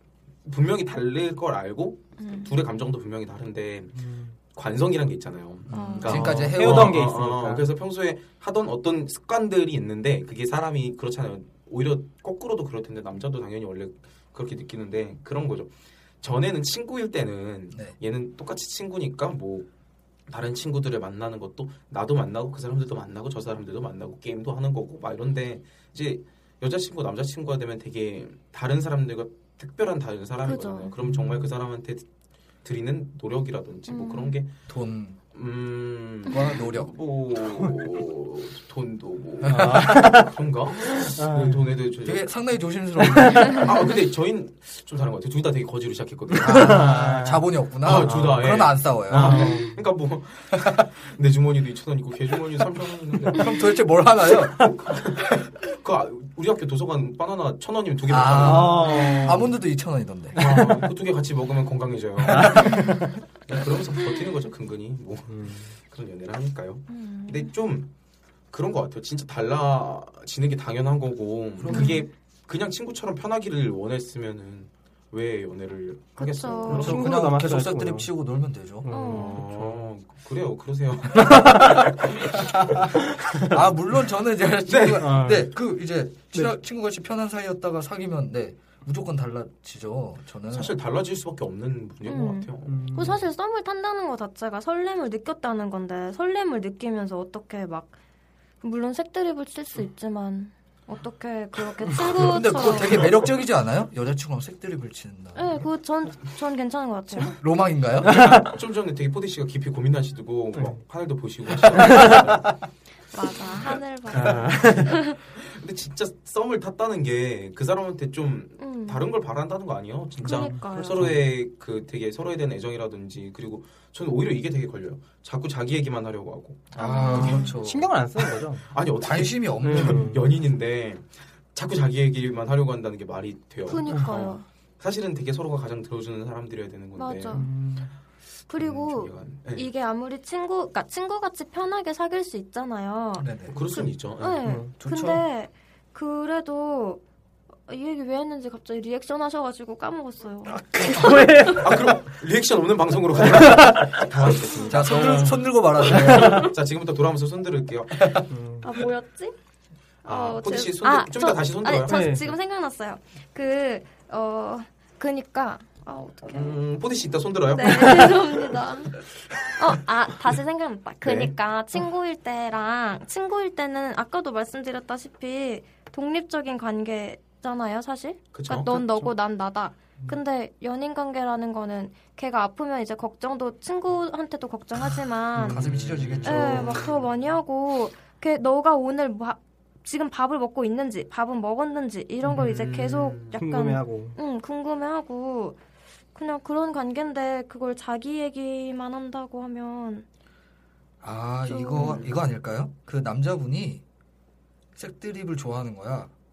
분명히 다를 걸 알고 음. 둘의 감정도 분명히 다른데 관성이란 게 있잖아요. 어. 지금까지 해온- 해오던 게 어, 어, 있으니까. 어, 그래서 평소에 하던 어떤 습관들이 있는데 그게 사람이 그렇잖아요. 오히려 거꾸로도 그럴 텐데 남자도 당연히 원래 그렇게 느끼는데 그런 거죠. 전에는 친구일 때는 네. 얘는 똑같이 친구니까 뭐 다른 친구들을 만나는 것도 나도 만나고 그 사람들도 만나고 저 사람들도 만나고 게임도 하는 거고 막 이런데 이제 여자친구 남자친구가 되면 되게 다른 사람들과 특별한 다른 사람이거든요. 그죠. 그럼 정말 그 사람한테 드리는 노력이라든지 뭐 음. 그런 게 돈과 음. 노력. 뭐 돈도 뭐 그런가? 네, 돈에 대해 저- 아. 되게 상당히 조심스러운 아 근데 저희는 좀 다른 것 같아요. 둘 다 되게 거지로 시작했거든요. 아, 자본이 없구나. 아, 주다, 예. 그러면 안 싸워요. 아, 그러니까 뭐 내 주머니도 2천 원 있고 걔 주머니도 3천 원 있는데 그럼 도대체 뭘 하나요? 그 아, 우리 학교 도서관 바나나 천 원이면 두개 먹잖아요. 아, 아. 아몬드도 2,000원이던데. 그두 개 같이 먹으면 건강해져요. 그냥 그러면서 버티는 거죠 근근히 뭐 그런 연애를 하니까요. 음. 근데 좀 그런 것 같아요. 진짜 달라지는 게 당연한 거고 그럼요. 그게 그냥 친구처럼 편하기를 원했으면은 왜 연애를 하겠어요? 그렇죠. 친구로 그냥 남았어요, 계속 쌔드립 친구로. 치고 놀면 되죠. 음. 어, 그래요, 그러세요. 아, 물론 저는 제가 친구가, 아. 네, 그 이제 친하, 친구같이 편한 사이였다가 사귀면, 네, 무조건 달라지죠. 저는. 사실 달라질 수밖에 없는 분야인 것 음. 같아요. 그 사실 썸을 탄다는 것 자체가 설렘을 느꼈다는 건데 설렘을 느끼면서 어떻게 막 물론 색드립을 칠 수 있지만 어떻게 그렇게 친구처럼 근데 그거 되게 매력적이지 않아요? 여자친구랑 색드립을 치는다. 네, 그전전 괜찮은 것 같아요. 로망인가요? 좀 전에 되게 포디 씨가 깊이 고민하시고 막 하늘도 보시고. 맞아 하늘 봐. 근데 진짜 썸을 탔다는 게 그 사람한테 좀 음. 다른 걸 바란다는 거 아니에요? 진짜 그러니까요. 서로의 그 되게 서로에 대한 애정이라든지 그리고 저는 오히려 이게 되게 걸려요. 자꾸 자기 얘기만 하려고 하고 아, 그렇죠. 뭐 신경을 안 쓰는 거죠. 아니 어떻게 관심이 없는. 음. 연인인데 자꾸 자기 얘기만 하려고 한다는 게 말이 돼요. 그니까요. 사실은 되게 서로가 가장 들어주는 사람들이어야 되는 건데. 맞아. 음. 그리고 음, 좀 예. 이게 아무리 친구, 그러니까 친구같이 편하게 사귈 수 있잖아요. 네네. 그럴 수는 있죠. 예. 네. 음, 좋죠. 근데 그래도 이 얘기 왜 했는지 갑자기 리액션 하셔가지고 까먹었어요. 아 그럼 리액션 없는 방송으로 가자. 자, 손, 들, 손 들고 말하세요. 예. 자 지금부터 돌아오면서 손 들을게요. 아 뭐였지? 아, 어, 포디 제- 씨손 들- 좀 이따 다시 손 들어요. 예. 아니, 저 네. 지금 생각났어요. 그, 어, 그니까. 아, 어떡해. 음, 포디 씨 이따 손 들어요. 네, 죄송합니다. 어, 아, 다시 네. 생각났다. 어. 그니까, 친구일 때랑, 친구일 때는 아까도 말씀드렸다시피, 독립적인 관계잖아요, 사실? 그쵸. 그러니까 넌 그쵸. 음. 너고 난 나다. 근데 연인 관계라는 거는 걔가 아프면 이제 걱정도 친구한테도 음. 걱정하지만 가슴이 찢어지겠죠. 네. 예, 아, 막더 많이 하고 걔 너가 오늘 마- 지금 밥을 먹고 있는지 밥은 먹었는지 이런 걸 이제 음, 계속 약간 궁금해하고. 응, 궁금해하고 그냥 그런 관계인데 그걸 자기 얘기만 한다고 하면 아, 좀- 이거, 이거 아닐까요? 그 남자분이 색드립을 좋아하는 거야.